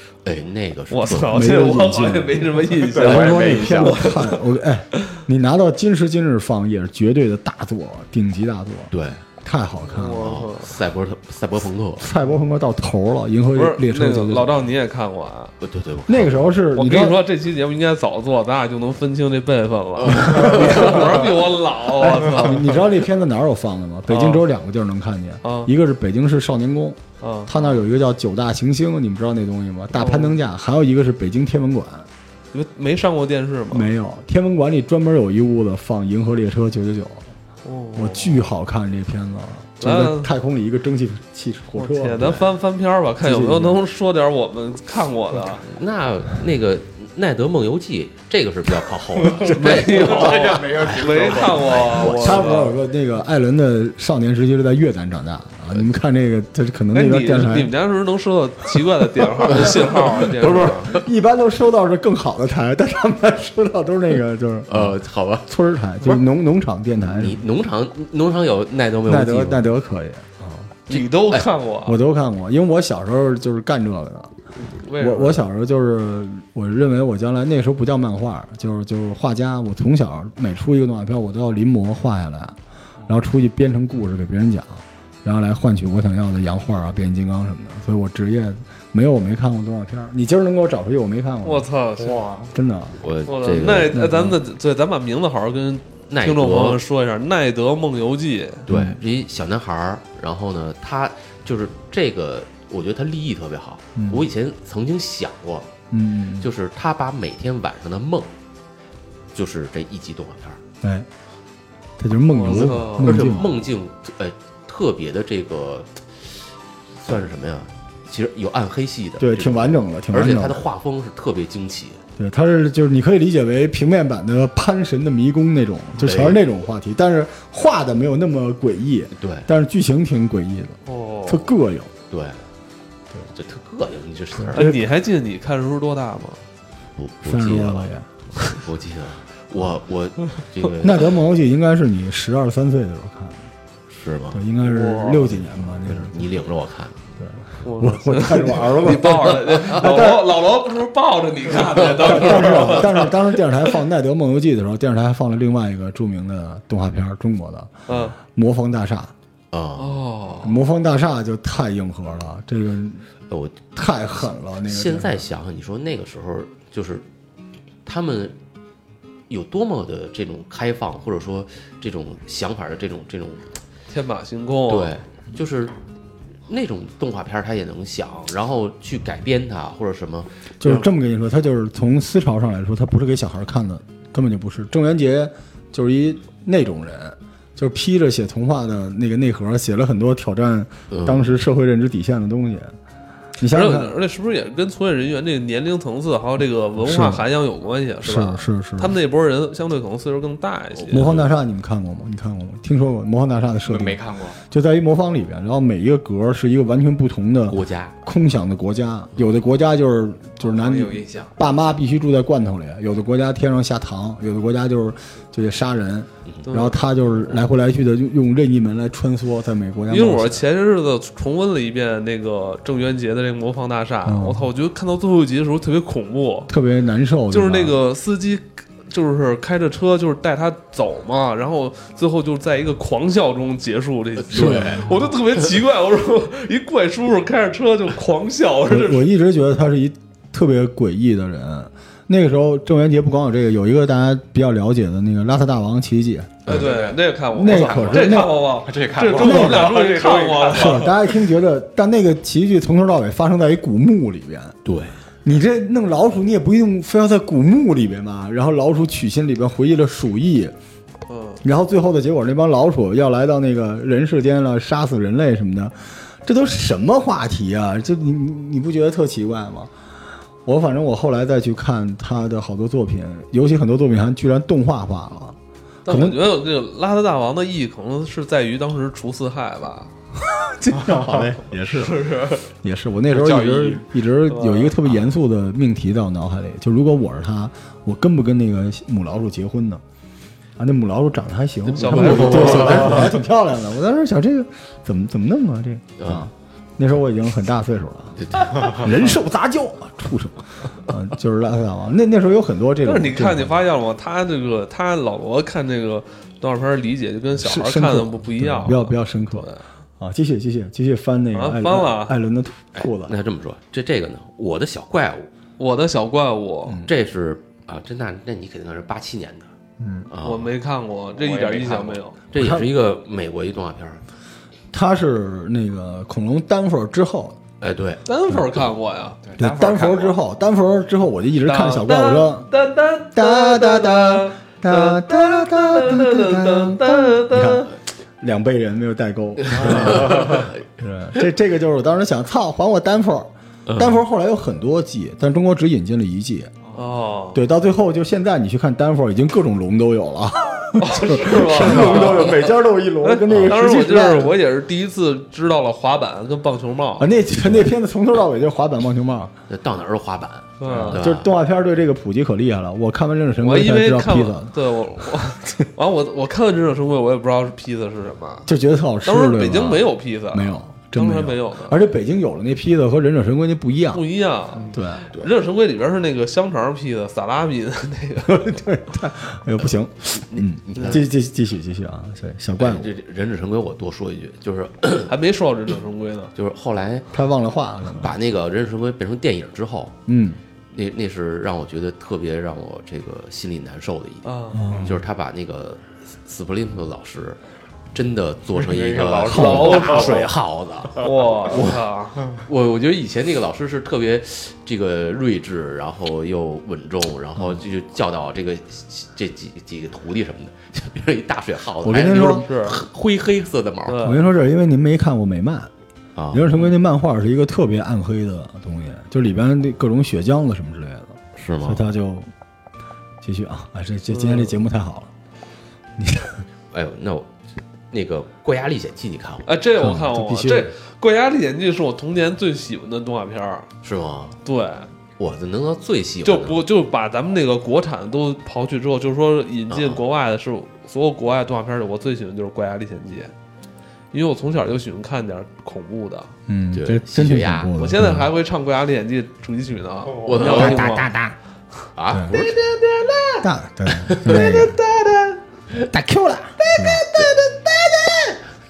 哎，那个是我特操，没这有我印好象像也没什么印象对。我也然后没那印片象子看我哎，你拿到今时今日放也是绝对的大作，顶级大作，对，啊太好看了。我操赛博特赛博朋克，哦赛博朋克到头了，《银河不是列车那个九九老九》赵，你也看过啊？呃对对，我那个时候是，我你跟你知道，说，这期节目应该早做，咱俩就能分清这辈分 了。你看我说比我老，我你你知道那片子哪儿有放 的吗？北京只有两个地儿能看见啊，一个是北京市少年宫，操啊！哦它那儿有一个叫九大行星，你们知道那东西吗？大攀登架，还有一个是北京天文馆，你们没上过电视吗？没有天文馆里专门有一屋子放《银河列车九九九》。哦，我巨好看这片子，就嗯是太空里一个蒸汽汽火我车， 天，咱翻翻篇儿吧，看有没有能说点我们看过的。那那个奈德梦游记》，这个是比较靠后的。对没有，没有哎没看过。我差不多有个那个艾伦的少年时期是在越南长大的啊，你们看这个，这可能哎，那你边电视你台们家是不是能收到奇怪的电 话、信号啊？不不是不是，一般都收到是更好的台，但他们家收到都是那个就是呃，好吧，村儿台，就是农农场电台。你农场农场有奈德梦奈游记德奈吗？德可以，你都哎看过啊？我都看过，因为我小时候就是干这个的。为什我么我小时候就是我认为我将来那时候不叫漫画，就是就是画家。我从小每出一个动画片，我都要临摹画下来，然后出去编成故事给别人讲，然后来换取我想要的洋画啊、变形金刚什么的。所以我职业没有我没看过动画片。你今儿能给我找出去我没看过我的，操！哇，真的。啊我我操这那嗯个哎咱们的对，咱把名字好好跟奈听众朋友德们说一下，《奈德梦游记》对，是一小男孩儿，然后呢，他就是这个，我觉得他立意特别好。嗯我以前曾经想过，嗯，就是他把每天晚上的梦，就是这一集动画片儿，哎，他就是梦游我操而梦且境，梦境呃特别的这个算是什么呀？其实有暗黑系的，对，挺完，整的，挺而完且整他的。画风是特别惊奇。对，它是就是你可以理解为平面版的《潘神的迷宫》那种，就全是那种话题，但是画的没有那么诡异，对但是剧情挺诡异的，哦，特膈应。对，这特膈应，你这词哎，儿你还记得你看的时候多大吗？不不三十记多得了了，也，不记得了。 我我这个奈德梦游记应该是你十二三岁的时候看的，是吗？对，应该是哇六几年吧，那是。你领着我看，我我我看着我儿你子，抱 着老罗，老罗是不是抱着你看的？当时但是啊但是当时电视台放《奈德梦游记》的时候，电视台还放了另外一个著名的动画片儿，中国的嗯， 《魔方大厦啊、哦》，， 《魔方大厦》就太硬核了，这个哦我太狠了，那个现真在是想想，你说那个时候就是他们有多么的这种开放，或者说这种想法的这种这种，天马行空，，啊对，就是那种动画片儿他也能想，然后去改编它或者什么，就是这么跟你说，它就是从思潮上来说，它不是给小孩看的，根本就不是。郑渊洁就是一那种人，就是披着写童话的那个内核，写了很多挑战嗯当时社会认知底线的东西。你想而想且看，而且是不是也跟从业人员这个年龄层次还有这个文是化涵养有关系啊？吧？是是是他们那波人相对可能岁数更大一些。魔方大厦你们看过吗？你看过吗？听说过魔方大厦的设定没看过，就在于魔方里边，然后每一个格是一个完全不同的国家空想的国家，有的国家就是就是男我哎女有印象。爸妈必须住在罐头里，有的国家天上下糖，有的国家就是就得杀人，嗯对然后他就是来回来去的用用任意门来穿梭在每个国家冒因险。为我前些日子重温了一遍那个郑渊洁的这个《魔方大厦》嗯我操，我觉得看到最后一集的时候特别恐怖，特别难受，就是对那吧个司机就是开着车就是带他走嘛，然后最后就在一个狂笑中结束这集。对我就特别奇怪，我说一怪叔叔开着车就狂笑，我说这我我一直觉得他是一特别诡异的人。那个时候，郑渊洁不光有这个，有一个大家比较了解的那个《邋遢大王奇迹记》，哎对，那个看过，那我操可这是那看过吗？这看这过中国俩这这看过了，是吧大家一听觉得，但那个奇迹从头到尾发生在一古墓里边。对。你这弄老鼠，你也不一定非要在古墓里边吧？然后老鼠取心里边回忆了鼠疫，嗯，然后最后的结果，那帮老鼠要来到那个人世间了，杀死人类什么的，这都什么话题啊？这你你你不觉得特奇怪吗？我反正我后来再去看他的好多作品，尤其很多作品还居然动画化了。但可我能觉得这个邋遢大王的意义可能是在于当时除四害吧， 好嘞，也是，是是， 也是。我那时候教一育意义直一直有一个特别严肃的命题在我脑海里，就如果我是他，我跟不跟那个母老鼠结婚呢？啊，那母老鼠长得还行，小他白啊们鼠对小白鼠还挺漂亮的。我当时想，这个怎么怎么弄啊？这个啊啊，那时候我已经很大岁数了啊。对对 人兽杂交啊，畜生，啊，就是邋遢大王。那那时候有很多这种，但是你看，这你种发现了吗？他这个他老罗看这个动画片理解就跟小孩看的不不一样对，比较比较深刻啊。继续继续继续翻那个啊艾伦翻了啊艾伦的兔裤子，那这么说，这这个呢，我的小怪物，我的小怪物，这是啊，这那那你肯定是八七年的，嗯啊，我没看过，这一点印象没有。这也是一个美国一动画片儿，他是那个恐龙丹佛之后，哎，对，单份看过呀，对丹佛丹看佛过之后，丹佛之后我就一直看小怪物说噔噔哒噔哒哒哒哒哒哒哒哒哒噔哒噔哒噔你看噔，两辈人没有代沟，是这这个就是我当时想，操，还我丹佛。丹佛后来有很多季，但中国只引进了一季。哦，对，到最后就现在你去看丹佛，已经各种龙都有了，是吧？什么龙都有，每家都有一龙，跟那个哎当时石器我时就代是我也是第一次知道了滑板跟棒球帽啊，，那那片子从头到尾就是滑板棒球帽，那到哪儿都滑板，对对吧啊就是动画片对这个普及可厉害了。我看完《忍者神我龟》因才为知道看披萨完，对我我 完我我看了《忍者神龟》，我也不知道是披萨是什么。就觉得特好吃。当时对吧北京没有披萨，没有，真当没时有没有的而且北京有了那披萨和《忍者神龟》那不一样不，一样。对《忍者神龟》里边是那个香肠披萨、萨拉米的那个，对，太哎呦不行，嗯，继继继续继续啊，对，小怪物这这忍者神龟，我多说一句，就是还没说到《忍者神龟》呢。就是后来他忘了话了，可能把那个忍者神龟变成电影之后，嗯，那那是让我觉得特别让我这个心里难受的一点，啊，就是他把那个斯普林特老师真的做成一一个个 老师大水耗子。我操！我我觉得以前那个老师是特别这个睿智，然后又稳重，然后嗯就就教导这个这几几个徒弟什么的， 就变成一大水耗子，我跟还您留说着是灰黑色的毛对我跟你说，这是因为您没看过美漫，啊《忍者神龟》那漫画是一个特别暗黑的东西，就里边那各种血浆子什么之类的，是所以吗？他就继续啊，哎，这这今天这节目太好了，哎呦，那我那个《怪鸭历险记》你看过哎，这我看嗯过，必须这《怪鸭历险记》是我童年最喜欢的动画片儿。是吗？对，我的能到最喜欢就的不就把咱们那个国产都刨去之后，就是说引进国外的是所有国外动画片里，我最喜欢就是《怪鸭历险记》，因为我从小就喜欢看点恐怖的。嗯，对这真吸挺血呀恐怖的。我现在还会唱《怪鸭历险记》主题曲呢。我你能要听打吗？啊，不是大对，就那个打 Q 了，